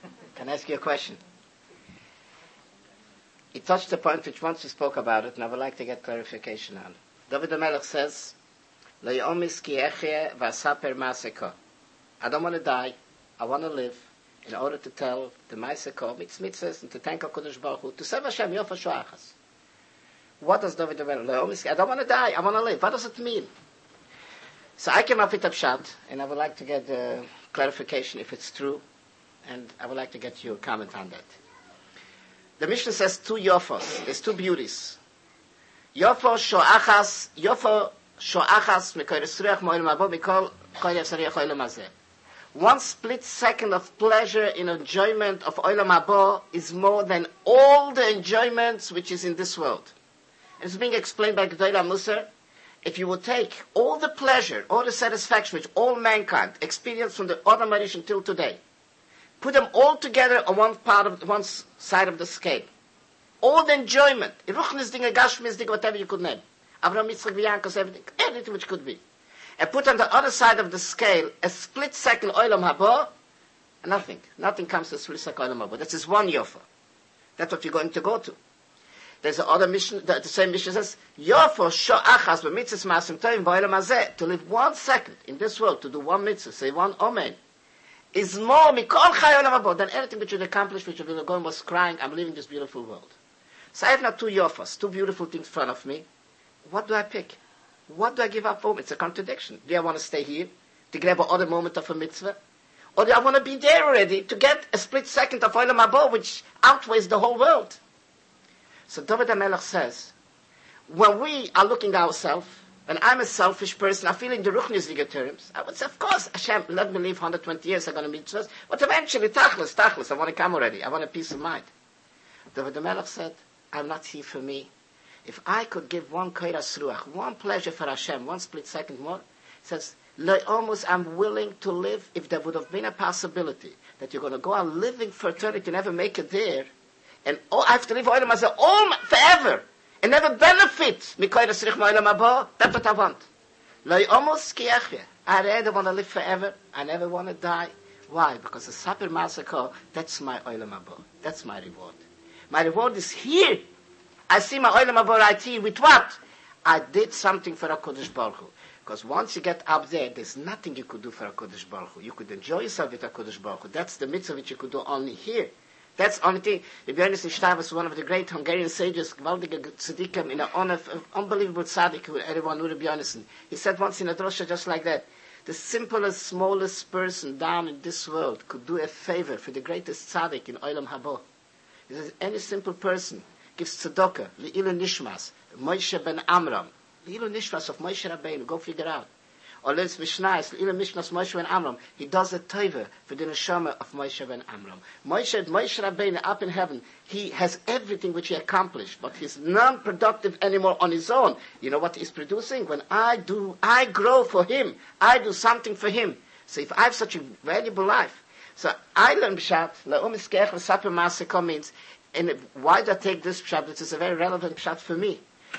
Can I ask you a question? He touched a point which once we spoke about it, and I would like to get clarification on. David Melech says. I don't want to die. I want to live in order to tell the Maiseko, mitzvahs, mitzvahs, and to thank HaKadosh Baruch Hu, to serve Hashem, yofa shoachas. What does David Melech, "Le'omis ki-" I don't want to die. I want to live. What does it mean? So I came up with and I would like to get uh, clarification if it's true, and I would like to get your comment on that. The Mishnah says two yofos. There's two beauties. Yofo shoachas, yofo shoachas mekoyres ruach mo'il mabo mikol koyres ruach oilam hazeh. One split second of pleasure in enjoyment of oilam habo is more than all the enjoyments which is in this world. It's being explained by Gdoila Musar. If you would take all the pleasure, all the satisfaction which all mankind experienced from the Adam Rishon till today, put them all together on one part of one side of the scale. All the enjoyment, Ruchnis Dinge, Gashmis whatever you could name. Abraham Yitzchak everything, everything which could be. And put on the other side of the scale a split second oilam habo, nothing. Nothing comes to split second oilam habo. That's just one yofa. That's what you're going to go to. There's another mission, the, the same mission says, Yofa sho'achas b'mitzvahs masim toim b'olam hazeh, to live one second in this world, to do one mitzvah, say one omen, is more mikol chay olam habo than anything which you accomplish, which you going was crying, I'm leaving this beautiful world. So I have now two yofas, two beautiful things in front of me. What do I pick? What do I give up for? It's a contradiction. Do I want to stay here to grab another moment of a mitzvah? Or do I want to be there already to get a split second of Olam Habo, which outweighs the whole world? So David HaMelech says, when we are looking at ourselves, and I'm a selfish person, I feel in the Ruchnisige terms, I would say, of course, Hashem, let me live 120 years, I'm going to meet mitzvahs, but eventually, tachlis, tachlis, I want to come already, I want a peace of mind. David HaMelech said, I'm not here for me. If I could give one kairas ruach, one pleasure for Hashem, one split second more, says, almost I'm willing to live if there would have been a possibility that you're going to go on living for eternity, never make it there, and oh, I have to live as all forever, and never benefit ruach. That's what I want. Almost. I rather want to live forever. I never want to die. Why? Because the Sapir Masako, that's my oilam habo. That's my reward. My reward is here. I see my oilam habo right here. With what? I did something for a Kodesh Baruch Hu. Because once you get up there, there's nothing you could do for a Kodesh Baruch Hu. You could enjoy yourself with a Kodesh Baruch Hu. That's the mitzvah which you could do only here. That's the only thing. Rabbi Yonis Ishtar was one of the great Hungarian sages, gewaltige tzaddikim, in an unbelievable tzaddik, who everyone knew Rabbi Yonis. He said once in a drosha just like that, the simplest, smallest person down in this world could do a favor for the greatest tzaddik in Olam Habo. He says, any simple person gives tzedakah, li'ilu nishmas, Moshe ben Amram, li'ilu nishmas of Moshe Rabbeinu, go figure out. Or let's mishnais, li'ilu nishmas Moshe ben Amram, he does a taiva for the neshama of Moshe ben Amram. Moshe, Moshe Rabbeinu up in heaven, he has everything which he accomplished, but he's non-productive anymore on his own. You know what he's producing? When I do, I grow for him. I do something for him. So if I have such a valuable life, so I learn Pshat, La'um Iskech V'Saper Masiko means, and why do I take this Pshat? This is a very relevant Pshat for me.